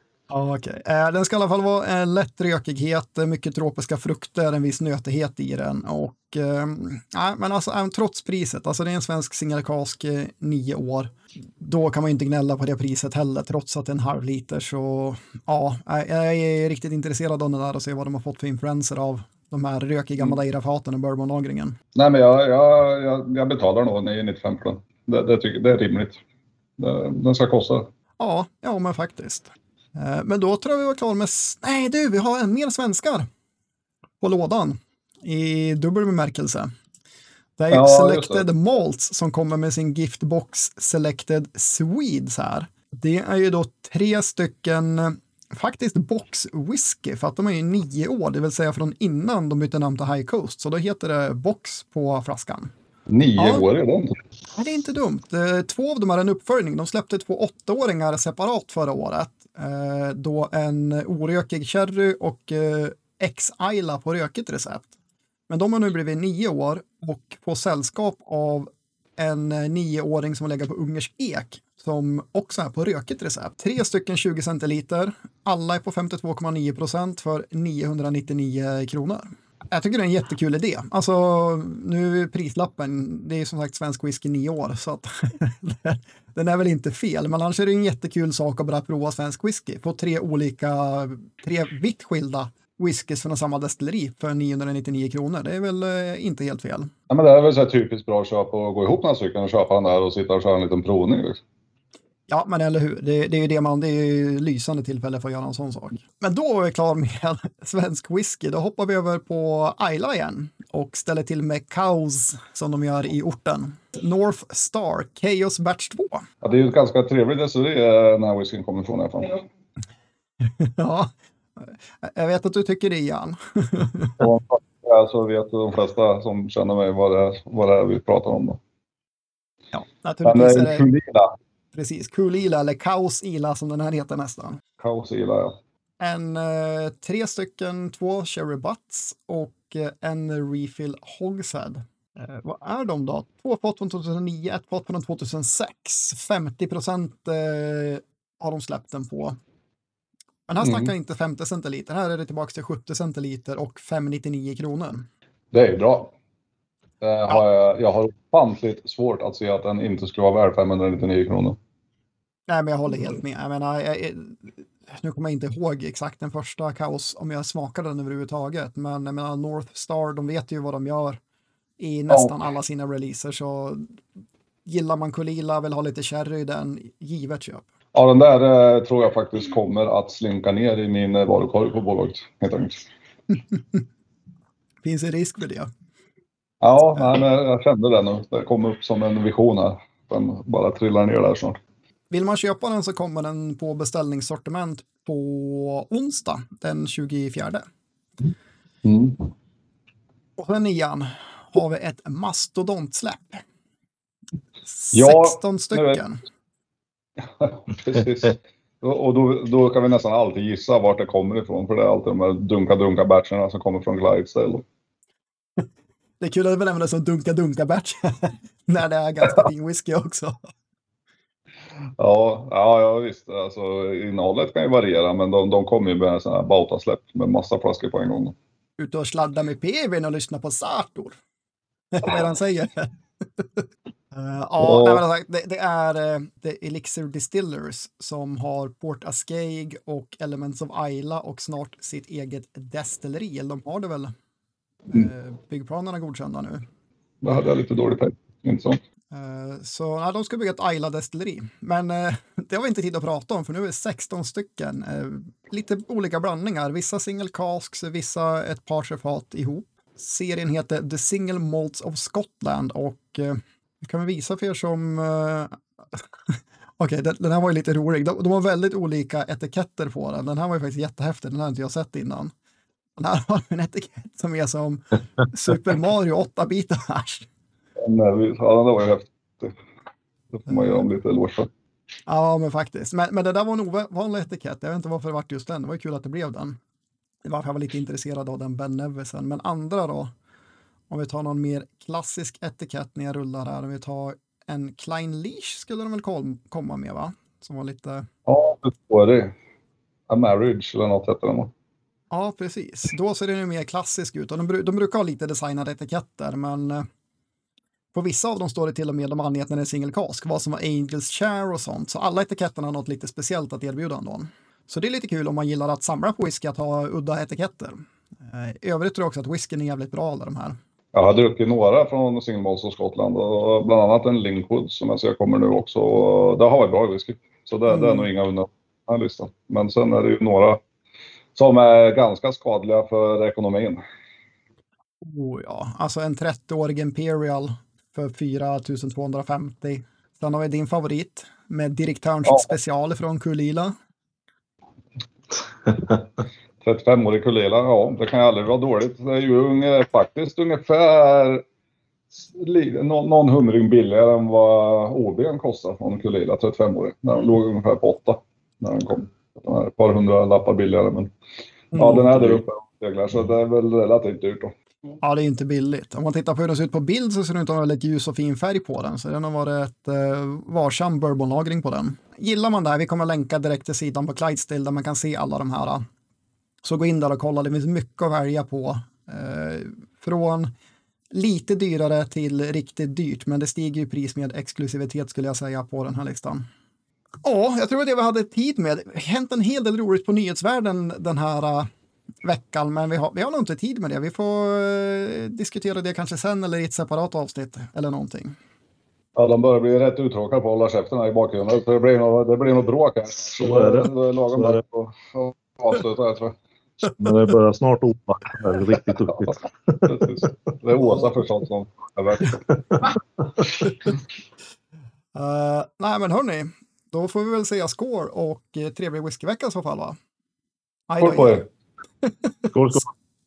Ja, okay. Eh, den ska i alla fall vara en eh, lätt rökighet, mycket tropiska frukter, en viss nötighet i den. Och, eh, men alltså, trots priset, alltså det är en svensk singelkask, nio år, då kan man inte gnälla på det priset heller, trots att det är en halv liter. Så ja, jag är riktigt intresserad av den där och se vad de har fått för influenser av de här rökiga mm. Madeira-faten och bourbonlagringen? Nej, men jag, jag, jag, jag betalar nog 995 för den. Det, det, tycker, det är rimligt. Det, den ska kosta. Ja, ja men faktiskt. Eh, men då tror jag vi var klara med... Nej du, vi har en mer svenskar på lådan i dubbel bemärkelse. Det är ja, Selected Malts som kommer med sin giftbox Selected Swedes här. Det är ju då tre stycken faktiskt Box Whisky för att de är ju nio år, det vill säga från innan de bytte namn till High Coast. Så då heter det Box på flaskan. Nio ja. år inte. Nej, det är inte dumt. Eh, två av dem är en uppföljning. De släppte två åttaåringar separat förra året. Eh, då en orökig sherry och eh, X-Ayla på rökigt recept. Men de har nu blivit nio år och får sällskap av en eh, nioåring som har legat på ungersk ek som också är på rökigt recept. Tre stycken 20 centiliter. Alla är på 52,9 procent för 999 kronor. Jag tycker det är en jättekul idé. Alltså, nu är prislappen, det är som sagt svensk whisky nio år, så att den är väl inte fel. Men annars är det en jättekul sak att bara prova svensk whisky på tre olika, tre vitt skilda whiskys från samma destilleri för 999 kronor. Det är väl eh, inte helt fel. Ja, men det är väl så typiskt bra köp att gå ihop några stycken och köpa den där och sitta och köra en liten provning. Liksom. Ja, men eller hur. Det, det är ju det man, det är ju lysande tillfälle för att göra en sån sak. Men då är vi klara med svensk whisky. Då hoppar vi över på Ayla igen och ställer till med Kaos som de gör i orten. North Star, Chaos Batch 2. Ja, det är ju ett ganska trevligt destilleri eh, den här whiskyn kommer ifrån i alla fall. ja, jag vet att du tycker det, Jan. ja, så vet de flesta som känner mig vad det är, vad det är vi pratar om. Då. Ja, naturligtvis Men, är det... Precis, Kul Ila eller Kaos Ila som den här heter nästan. Kaos Ila, ja. en, eh, tre stycken, två Cherry Butts och eh, en Refill Hogshead. Eh, vad är de då? Två fat från 2009, ett fat från 2006. 50 procent eh, har de släppt den på. Men här Mm. snackar inte 50 centiliter, här är det tillbaka till 70 centiliter och 599 kronor. Det är bra. Det har jag, jag har ofantligt svårt att se att den inte skulle vara värd 599 kronor. Nej, men jag håller helt med. Jag menar, jag, jag, nu kommer jag inte ihåg exakt den första kaos, om jag smakade den överhuvudtaget, men jag menar North Star, de vet ju vad de gör i nästan alla sina releaser, så gillar man Kulila, vill ha lite sherry i den, givet köp. Ja, den där eh, tror jag faktiskt kommer att slinka ner i min eh, varukorg på bolaget. Helt enkelt. Finns det risk för det? Ja, nej, men jag kände det nu. Det kom upp som en vision här. Den bara trillar ner där snart. Vill man köpa den så kommer den på beställningssortiment på onsdag den 24. Mm. Och sen nian har vi ett mastodontsläpp. Ja, 16 stycken. Precis. Och då, då kan vi nästan alltid gissa vart det kommer ifrån. För det är alltid de här dunka-dunka-batcherna som kommer från Clydesdale. Det är kul att benämna det som dunka-dunka-batch. när det är ganska fin whisky också. Ja, ja, ja visst. Alltså, innehållet kan ju variera, men de, de kommer ju med sådana här Bauta-släpp med massa flaskor på en gång. Ute och sladdar med PVn och lyssnar på Sartor. Vad är det han säger? Eh, ja, nej, men alltså, det, det är uh, The Elixir Distillers som har Port Ascaig och Elements of Isla och snart sitt eget destilleri. Eller de har det väl? Uh, byggplanerna godkända nu. Det hade jag lite dålig pejl. Inte så. Eh, Så ja, de ska bygga ett Ayla-destilleri. Men eh, det har vi inte tid att prata om för nu är det 16 stycken. eh, lite olika blandningar. Vissa single casks, vissa ett par fat ihop. Serien heter The Single Malts of Scotland och eh, jag kan vi visa för er som... eh, Okej, den, den här var ju lite rolig. De, de har väldigt olika etiketter på den. Den här var ju faktiskt jättehäftig. Den har inte jag sett innan. Här har en etikett som är som Super Mario 8-bitars. Men, eh, vi- ja, den där var ju häftig. Det får man ge dem lite eloge. Ja, men faktiskt. Men, men det där var en ovanlig etikett. Jag vet inte varför det vart just den. Det var ju kul att det blev den. Det var jag var lite intresserad av den Ben Nevisen. Men andra då? Om vi tar någon mer klassisk etikett när jag rullar här. Om vi tar en Klein Leash skulle de väl kom, komma med va? Som var lite... Ja, det var det. A Marriage eller något heter den? Ja, precis. Då ser den ju mer klassisk ut. Och de, de brukar ha lite designade etiketter, men eh, på vissa av dem står det till och med de angett när det är single cask, vad som var Angels Share och sånt. Så alla etiketterna har något lite speciellt att erbjuda ändå. Så det är lite kul om man gillar att samla på whisky att ha udda etiketter. Eh, I övrigt tror jag också att whiskyn är jävligt bra alla de här. Jag har druckit några från Single Skottland och bland annat en Linkwood som jag ser kommer nu också. Det har varit bra whisky. Så det, det är Mm. nog inga undantag den här listan. Men sen är det ju några som är ganska skadliga för ekonomin. Oh, ja, alltså en 30-årig Imperial för 4 250. Sen har vi din favorit med direktörns Ja. special från Kulila. 35-årig Kulila, ja det kan ju aldrig vara dåligt. Det är ju faktiskt ungefär någon hundring billigare än vad OBn kostar från Kulila 35-årig. Den låg ungefär på 8 när den kom. Den ett par hundra lappar billigare men ja Mm. den är där uppe och seglar så det är väl relativt dyrt då. Ja, det är inte billigt. Om man tittar på hur den ser ut på bild så ser det ut att ha väldigt ljus och fin färg på den. Så den har varit ett eh, varsam bourbonlagring på den. Gillar man det här, vi kommer länka direkt till sidan på Clydesdale där man kan se alla de här. Så gå in där och kolla, det finns mycket att välja på. Eh, från lite dyrare till riktigt dyrt, men det stiger ju pris med exklusivitet skulle jag säga på den här listan. Ja, jag tror att det vi hade tid med. Det hänt en hel del roligt på nyhetsvärlden den här eh, veckan, men vi har, vi har nog inte tid med det. Vi får eh, diskutera det kanske sen eller i ett separat avsnitt eller någonting. Ja, de börjar bli rätt uttråkade på att hålla käften här i bakgrunden. Det blir nog, det blir nog bråk här. Så är det. Det är lagom Så är det. där att avsluta här tror jag. Men det börjar snart odla. Det är riktigt duktigt. Precis. Det är Åsa förstås som är värt det. Eh, nej, men hörni, då får vi väl säga score och eh, trevlig whiskyvecka i så fall va? Skål på er! Skål, skål.